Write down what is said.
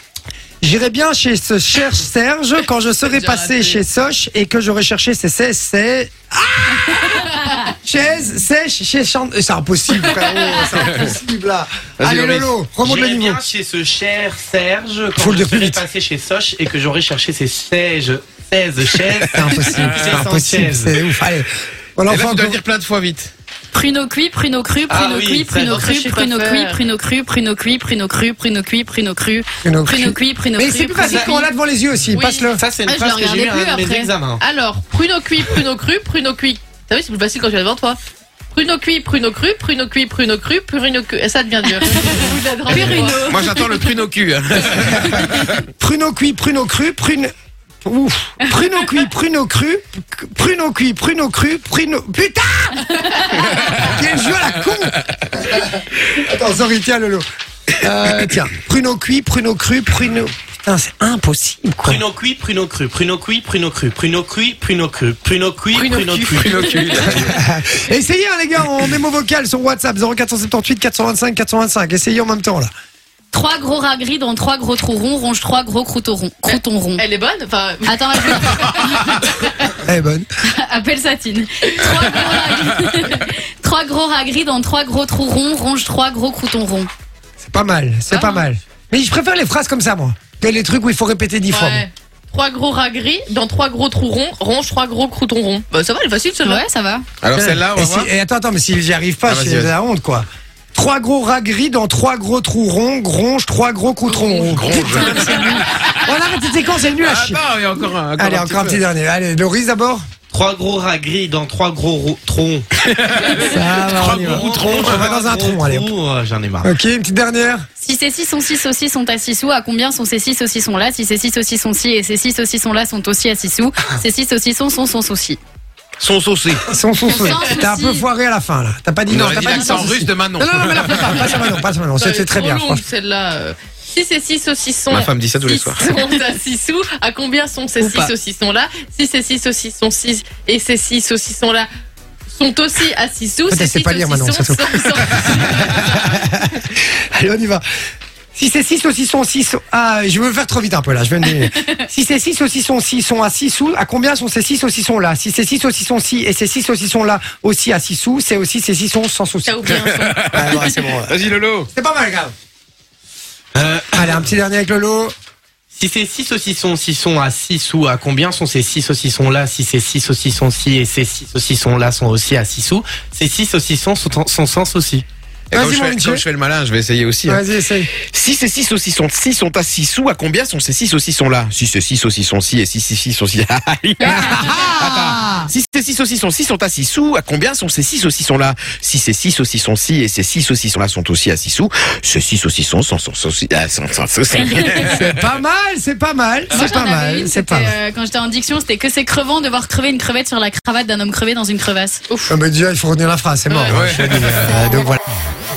J'irai bien chez ce cher Serge quand je serai Déjà passé raté. chez Soch et que j'aurai cherché ses ses- ses- Ah Chaises sèches chez Chante. C'est impossible, frérot, c'est impossible là. Vas-y, Allez, Loris. Lolo, remonte le J'irai niveau. bien chez ce cher Serge quand Faut le je dire plus serai vite. passé chez Soch et que j'aurai cherché ces 16, 16 chaises. C'est impossible, c'est impossible, c'est ouf. Allez, on Et là, l'enfant tu dois le dire plein de fois vite. Pruneau cuit, pruneau cru, Ah pruneau oui, cuit, très pruneau bien. cru, Je sais pas pruneau cuit, faire. pruneau cru, pruneau cru, pruneau cru, pruneau cuit, pruneau cru, Pruneau cru. pruneau cuit, pruneau Mais cru. c'est plus pruneau facile cuit. quand on l'a devant les yeux aussi. Oui. Passe-le. Ça, c'est une Ah, je phrase la que j'ai eu à regardais un de plus mes après. examens. Alors, pruneau cuit, pruneau cru, pruneau cuit. T'as vu, c'est plus facile quand tu l'as devant toi. Pruneau cuit, pruneau cru, pruneau cuit, pruneau cru, pruneau cru. Et ça devient dur. Vous la droguez, quoi. Moi, j'attends le pruneau cul. hein. Pruneau cuit, pruneau cru, prune. Ouf. Pruneau cuit, pruneau cru, pruneau cuit, pruneau cru, pruneau. Putain Quel jeu à la con Attends, sorry, tiens, Lolo. Euh, tiens, pruneau cuit, pruneau cru, pruneau. Putain, c'est impossible, quoi. Pruneau cuit, pruneau cru, pruneau cuit, pruneau cru, pruneau cuit, pruneau cru, pruneau cuit, pruneau cru. Pruneau cul. Essayez, hein, les gars, en mémo vocal sur WhatsApp 0478 425 425. Essayez en même temps, là. Trois gros rats gris dans trois gros trous ronds rongent trois gros croutons ronds. Croutons ronds. Elle est bonne Enfin, Attends, je vais- Elle est Eh, bonne. appelle Satine. Trois gros rats gris- Trois gros rats gris dans trois gros trous ronds rongent trois gros croutons ronds. C'est pas mal, c'est Ah. pas mal. Mais je préfère les phrases comme ça, moi. Que les trucs où il faut répéter dix fois. moi. ouais. Trois gros rats gris dans trois gros trous ronds, ronge trois gros croutons ronds. Bah, ça va, elle est facile celle-là. Ouais, ça va. Alors, celle-là, on et, va si- voir. et attends, attends, mais si j'y arrive pas, Ah, c'est vas-y, de la honte, quoi. Trois gros rats gris dans trois gros trous ronds, gronge, trois gros coutrons ronds. Gronge. On arrête cette séquence, elle est nulle à Ah, chier. non, il y a encore un. Allez, encore un petit dernier. Allez, Loris d'abord. Trois gros rats gris dans trois gros ro- troncs. Ça va, Trois on y va. gros troncs. On va dans un tronc, allez. hop. Oh, J'en ai marre. Ok, une petite dernière. Si ces 6 sont 6 aussi sont à 6 sous, à combien sont ces 6 aussi sont là Si ces 6 aussi sont 6 et ces 6 aussi sont là sont aussi à 6 sous, Ah. ces 6 aussi sont sont sont souci. Son saucé. Son son son. Sans T'as un peu souci. foiré à la fin, là. T'as pas dit On non, aurait t'as dit pas dit l'accent sans russe souci. de Manon. Non, non, non, mais la fais pas. Passe à Manon, passe à Manon. Elle C'était est très trop bien, longue, franchement. celle-là. euh. Si ces six saucissons. Ma femme dit ça tous les soirs. Sont à six sous, à combien sont ces Ou six pas. saucissons-là Si ces six saucissons 6 et ces six saucissons-là sont aussi à six sous, Putain, ces c'est six pas lire, Manon, saucissons ça sont- Allez, on y va. Si c'est 6 saucissons, 6. Ah, je vais me faire trop vite un peu là, je vais me délire. Si c'est 6 saucissons, 6 sont à 6 sous, à combien sont ces 6 saucissons là Si c'est 6 saucissons, 6 et ces 6 saucissons là aussi à 6 sous, c'est aussi ces 6 sont sans souci. T'as oublié un son. Ah, ouais, c'est bon. ouais. Vas-y, Lolo. C'est pas mal, grave. Euh, Allez, un petit dernier avec Lolo. Si ces 6 saucissons, 6 sont à 6 ou à combien sont ces 6 saucissons là Si ces 6 saucissons ci et ces 6 saucissons là sont aussi à 6 sous, ces 6 saucissons sont, en- sont sans souci. Et comme Vas-y, je, mon fais, Vinci. comme je fais le malin, je vais essayer aussi. hein. Vas-y, essaye. Si ces six saucissons ci sont à 6 sous, à combien sont ces six saucissons là Si ces six saucissons ci et si six six saucissons Attends. Si ces six saucissons ci sont à 6 sous, à combien sont ces six saucissons là Si ces six saucissons ci et ces six saucissons là sont aussi à 6 sous, ces six saucissons sont sont sont sont sont C'est pas mal, c'est pas mal, Ah, Moi, c'est j'en pas avais une, mal, c'est pas c'était, mal. euh, quand j'étais en diction, c'était que c'est crevant de voir crever une crevette sur la cravate d'un homme crevé dans une crevasse. Ah, mais déjà, il faut retenir la phrase, c'est mort. hein, je te le dis, euh, donc voilà.